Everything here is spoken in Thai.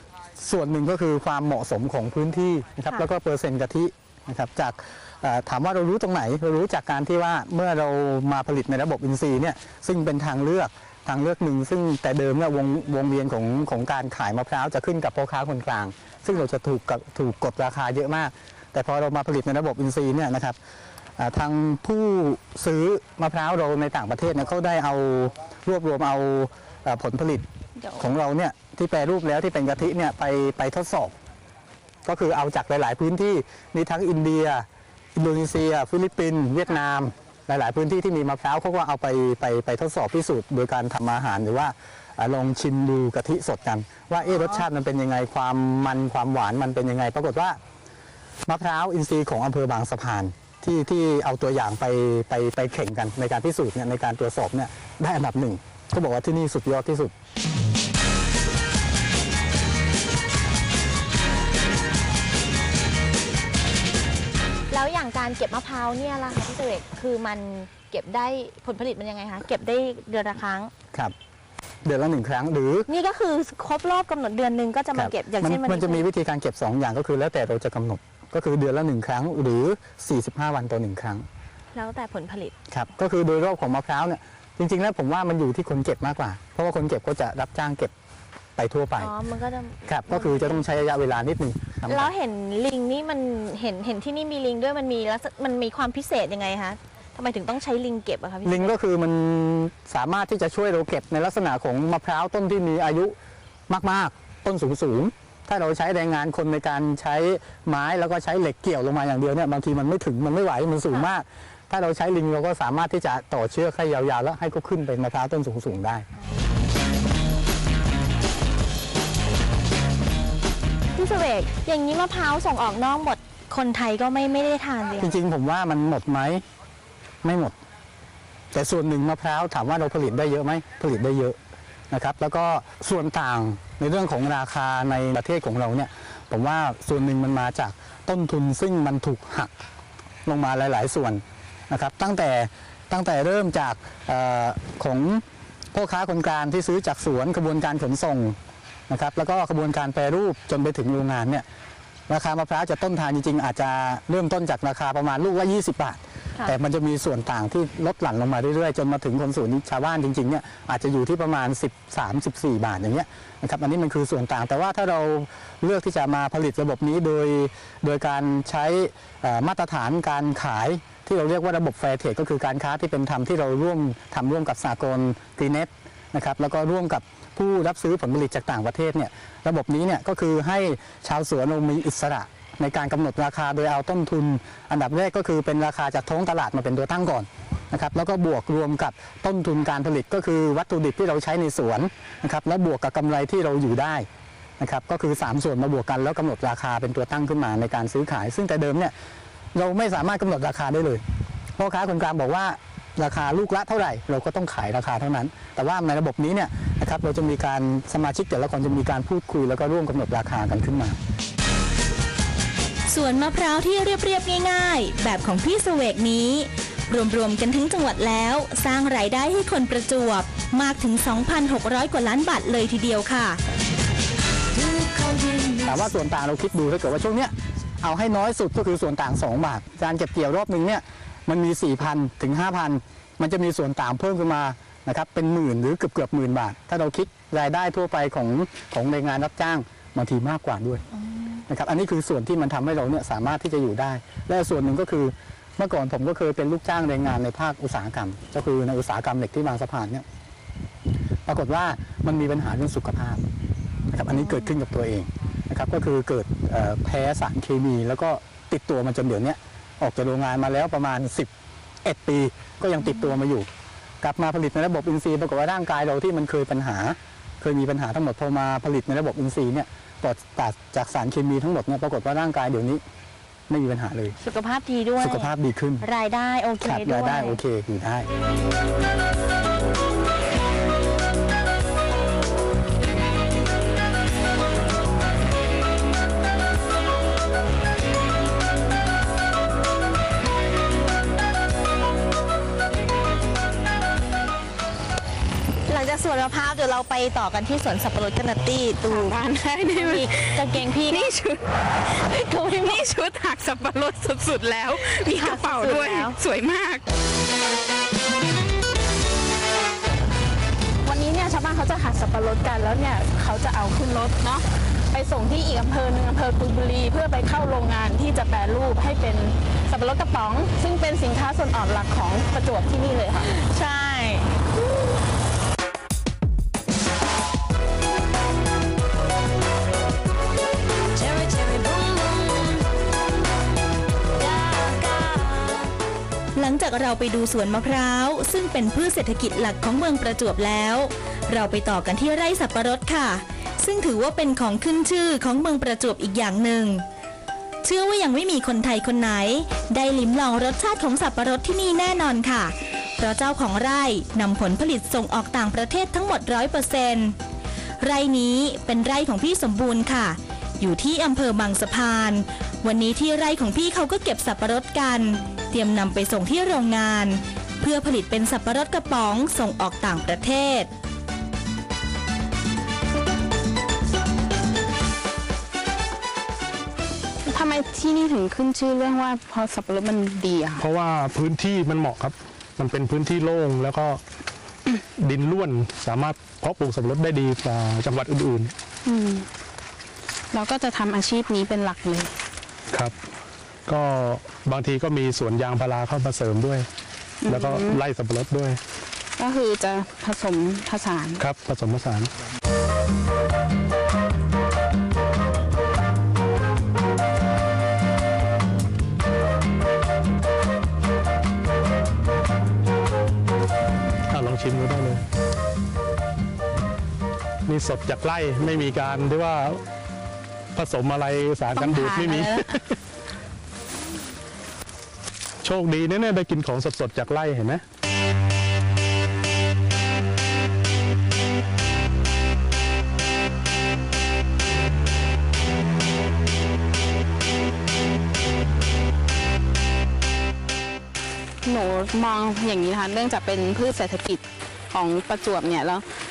ส่วนหนึ่งก็คือความเหมาะสมของพื้นที่นะครับค่ะแล้วก็เปอร์เซ็นต์กะทิ นะครับจากถามว่าเรารู้ตรงไหนเรารู้จากการที่ว่าเมื่อเรามาผลิตในระบบอินทรีย์เนี่ยซึ่งเป็นทางเลือกทางเลือกหนึ่งซึ่งแต่เดิมเนี่ยวงวงเวียนของของการขายมะพร้าวจะขึ้นกับพ่อค้าคนกลาง ซึ่งเราจะถูกกับถูกกดราคาเยอะมาก แต่พอเรามาผลิตในระบบอินทรีย์เนี่ยนะครับทางผู้ซื้อมะพร้าวเราในต่างประเทศเนี่ยเขาได้เอารวบรวมเอาผลผลิตของเราเนี่ยที่แปรรูปแล้วที่เป็นกะทิเนี่ยไปไปทดสอบ ก็คือเอาจากหลาย ๆ พื้นที่มีทั้งอินเดีย อินโดนีเซีย ฟิลิปปินส์เวียดนาม หลาย ๆ พื้นที่ที่มีมะพร้าวเขาก็เอาไปไปไปทดสอบพิสูจน์โดยการทำอาหารหรือว่าอ่าลองชิมดูกะทิสดกัน ว่าเอ๊ะรสชาติมันเป็นยังไงความมันความหวานมันเป็นยังไง ปรากฏว่ามะพร้าวอินทรีย์ของอำเภอบางสะพานที่ที่เอาตัวอย่างไปไปไปแข่งกันในการพิสูจน์เนี่ยในการตรวจสอบเนี่ยได้อันดับหนึ่งเขาบอกว่าที่นี่สุดยอดที่สุด การเก็บมะพร้าวเนี่ยล่ะคะพี่เสวกคือมันเก็บได้ผลผลิตมันยังไงคะเก็บได้เดือนละครั้ง ครับ เดือนละหนึ่งครั้งหรือนี่ก็คือครบรอบกำหนดเดือนหนึ่งก็จะมาครับเก็บอย่างมันเช่นวันมันจะมีนี้วิธีการเก็บ 2 อย่างก็คือ แล้วแต่เราจะกำหนดก็คือเดือนละหนึ่งครั้ง หรือ 45 วันต่อหนึ่งครั้งแล้วแต่ผลผลิตครับก็คือโดยรอบของมะพร้าวเนี่ยจริง ๆ แล้วผมว่ามันอยู่ที่คนเก็บมากกว่า เพราะว่าคนเก็บก็จะรับจ้างเก็บ ไปทั่วไปอ๋อมันก็จะครับก็คือจะต้องใช้ระยะเวลานิดนึงทำแล้วเห็นลิงนี่มันเห็นเห็นที่นี่มีลิงด้วยมันมีลักษณะมันมีความพิเศษยังไงคะทำไมถึงต้องใช้ลิงเก็บอะคะพี่ลิงก็คือมันสามารถที่จะช่วยเราเก็บในลักษณะของมะพร้าวต้นที่มีอายุมากๆ ต้นสูงๆ ถ้าเราใช้แรงงานคนในการใช้ไม้แล้วก็ใช้เหล็กเกี่ยวลงมาอย่างเดียวเนี่ยบางทีมันไม่ถึงมันไม่ไหวมันสูงมาก ถ้าเราใช้ลิงเราก็สามารถที่จะต่อเชือกให้ยาวๆ แล้วให้เขาขึ้นเป็นมะพร้าวต้นสูงๆได้ เสวกอย่างนี้มะพร้าวส่งออกนอกหมด คนไทยก็ไม่ไม่ได้ทานเลยจริงๆ ผมว่ามันหมดไหมไม่หมด แต่ส่วนหนึ่งมะพร้าวถามว่าเราผลิตได้เยอะไหมผลิตได้เยอะนะครับ แล้วก็ส่วนต่างในเรื่องของราคาในประเทศของเราเนี่ย ผมว่าส่วนหนึ่งมันมาจากต้นทุนซึ่งมันถูกหักลงมาหลาย ๆ ส่วนนะครับ ตั้งแต่ตั้งแต่เริ่มจากออของพ่อค้าคนกลางที่ซื้อจากสวนกระบวนการขนส่ง นะครับแล้วก็กระบวนการแปรรูปจนไปถึงโรงงานเนี่ยราคามะพร้าวจะต้นทานจริงๆ อาจจะเริ่มต้นจากราคาประมาณลูกละ 20 บาท แต่มันจะมีส่วนต่างที่ลดหลั่นลงมาเรื่อยๆ จนมาถึงคนสูนชาวบ้านจริงๆเนี่ยอาจจะอยู่ที่ประมาณ 13 14 บาทอย่างเงี้ยนะครับอันนี้มันคือส่วนต่างแต่ว่าถ้าเราเลือกที่จะมาผลิตระบบนี้โดย โดยการใช้เอ่อมาตรฐานการขายที่เราเรียกว่าระบบแฟร์เทรดก็คือการค้าที่เป็นธรรมที่เราร่วมทำร่วมกับสากลกรีเน็ตนะครับแล้วก็ร่วมกับ ผู้รับซื้อผลผลิตจากต่างประเทศเนี่ยระบบนี้เนี่ยก็คือให้ชาวสวนมีอิสระในการกำหนดราคาโดยเอาต้นทุน อันดับแรกก็คือเป็นราคาจากท้องตลาดมาเป็นตัวตั้งก่อนนะครับแล้วก็บวกรวมกับต้นทุนการผลิตก็คือวัตถุดิบที่เราใช้ในสวนนะครับแล้วบวกกับกำไรที่เราอยู่ได้นะครับก็คือ 3 ส่วนมาบวกกันแล้วกำหนดราคาเป็นตัวตั้งขึ้นมาในการซื้อขาย ซึ่งแต่เดิมเนี่ยเราไม่สามารถกำหนดราคาได้เลยพ่อค้าคนกลางบอกว่า ราคาลูกละเท่าไหร่ เราก็ต้องขายราคาเท่านั้น แต่ว่าในระบบนี้เนี่ยนะครับเราจะมีการสมาชิกแต่ละคนจะมีการพูดคุยแล้วก็ร่วมกำหนดราคากันขึ้นมาส่วนมะพร้าวที่เรียบๆง่าย ๆ แบบของพี่เสวกนี้ รวมๆกันทั้งจังหวัดแล้ว สร้างรายได้ให้คนประจวบมากถึง 2,600 กว่าล้านบาทเลยทีเดียวค่ะถามว่าส่วนต่างเราคิดดูถ้าเกิดว่าช่วงเนี้ยเอาให้น้อยสุดก็คือส่วนต่าง 2 บาท การเก็บเกี่ยวรอบหนึ่งเนี่ย มันมี 4,000 ถึง 5,000 มันจะมีส่วนต่างเพิ่มขึ้นมานะครับเป็นหมื่นหรือเกือบเกือบหมื่นบาท ถ้าเราคิดรายได้ทั่วไปของของแรงงานรับจ้างบางทีมากกว่าด้วยนะครับอันนี้คือส่วนที่มันทำให้เราเนี่ยสามารถที่จะอยู่ได้ และส่วนหนึ่งก็คือเมื่อก่อนผมก็เคยเป็นลูกจ้างแรงงานในภาคอุตสาหกรรม ก็คือในอุตสาหกรรมเหล็กที่บางสะพานเนี่ยปรากฏว่ามันมีปัญหาเรื่องสุขภาพนะครับอันนี้เกิดขึ้นกับตัวเองนะครับก็คือเกิดเอ่อแพ้สารเคมี แล้วก็ติดตัวมาจนเดี๋ยวเนี้ย ออกจากโรงงานมาแล้วประมาณ 11 ปี ก็ยังติดตัวมาอยู่ กลับมาผลิตในระบบอินทรีย์ปรากฏว่าร่างกายเราที่มันเคยปัญหา เคยมีปัญหาทั้งหมดพอมาผลิตในระบบอินทรีย์เนี่ยปลอดปราศจากสารเคมีทั้งหมดเนี่ยปรากฏว่าร่างกายเดี๋ยวนี้ไม่มีปัญหาเลย สุขภาพดีด้วย สุขภาพดีขึ้น รายได้โอเคครับด้วรายยได้โอเคอยู่ได้ สวนมะพร้าวเดี๋ยวเราไปต่อกันที่สวนสับปะรดกันนะตี้ดูบ้านได้นี่มันมีกางเกงพี่นี่ชุดนี่ชุดหักสับปะรดสุดๆแล้ว มีกระเป๋าด้วยสวยมาก วันนี้เนี่ยชาวบ้านเขาจะหักสับปะรดกันแล้วเนี่ยเขาจะเอาขึ้นรถเนาะไปส่งที่อีกอำเภอหนึ่งอำเภอกุยบุรี เพื่อไปเข้าโรงงานที่จะแปรรูปให้เป็นสับปะรดกระป๋อง ซึ่งเป็นสินค้าส่วนอ่อนหลักของประจวบที่นี่เลยค่ะใช่ จากเราไปดูสวนมะพร้าว ซึ่งเป็นพืชเศรษฐกิจหลักของเมืองประจวบแล้ว เราไปต่อกันที่ไร่สับปะรดค่ะ ซึ่งถือว่าเป็นของขึ้นชื่อของเมืองประจวบอีกอย่างหนึ่ง เชื่อว่ายังไม่มีคนไทยคนไหน ได้ลิ้มลองรสชาติของสับปะรดที่นี่แน่นอนค่ะ เพราะเจ้าของไร่นำผลผลิตส่งออกต่างประเทศทั้งหมดร้อยเปอร์เซนต์ไร่นี้เป็นไร่ของพี่สมบูรณ์ค่ะ อยู่ที่อำเภอบางสะพาน วันนี้ที่ไร่ของพี่เขาก็เก็บสับปะรดกัน เตรียมนำไปส่งที่โรงงาน เพื่อผลิตเป็นสับปะรดกระป๋องส่งออกต่างประเทศ ทำไมที่นี่ถึงขึ้นชื่อเรื่องว่าพอสับปะรดมันดีอะคะเพราะว่าพื้นที่มันเหมาะครับ มันเป็นพื้นที่โล่งแล้วก็ ดินร่วนสามารถเพาะปลูกสับปะรดได้ดีกว่าจังหวัดอื่นอืมเราก็จะทำอาชีพนี้เป็นหลักเลย ๆ ครับ ก็บางทีก็มีสวนยางพาราเข้ามาเสริมด้วย แล้วก็ไล่สับปะรดด้วย ก็คือจะผสมผสาน ครับผสมผสานอะลองชิมดูได้เลยนี่สดจากไร่ไม่มีการที่ว่าผสมอะไรสารกันบูดไม่มี โชคดีเนี่ยได้กินของสดๆจากไร่เห็นไหมหนูมองอย่างนี้นะคะเนื่องจากเป็นพืชเศรษฐกิจของประจวบเนี่ยแล้ว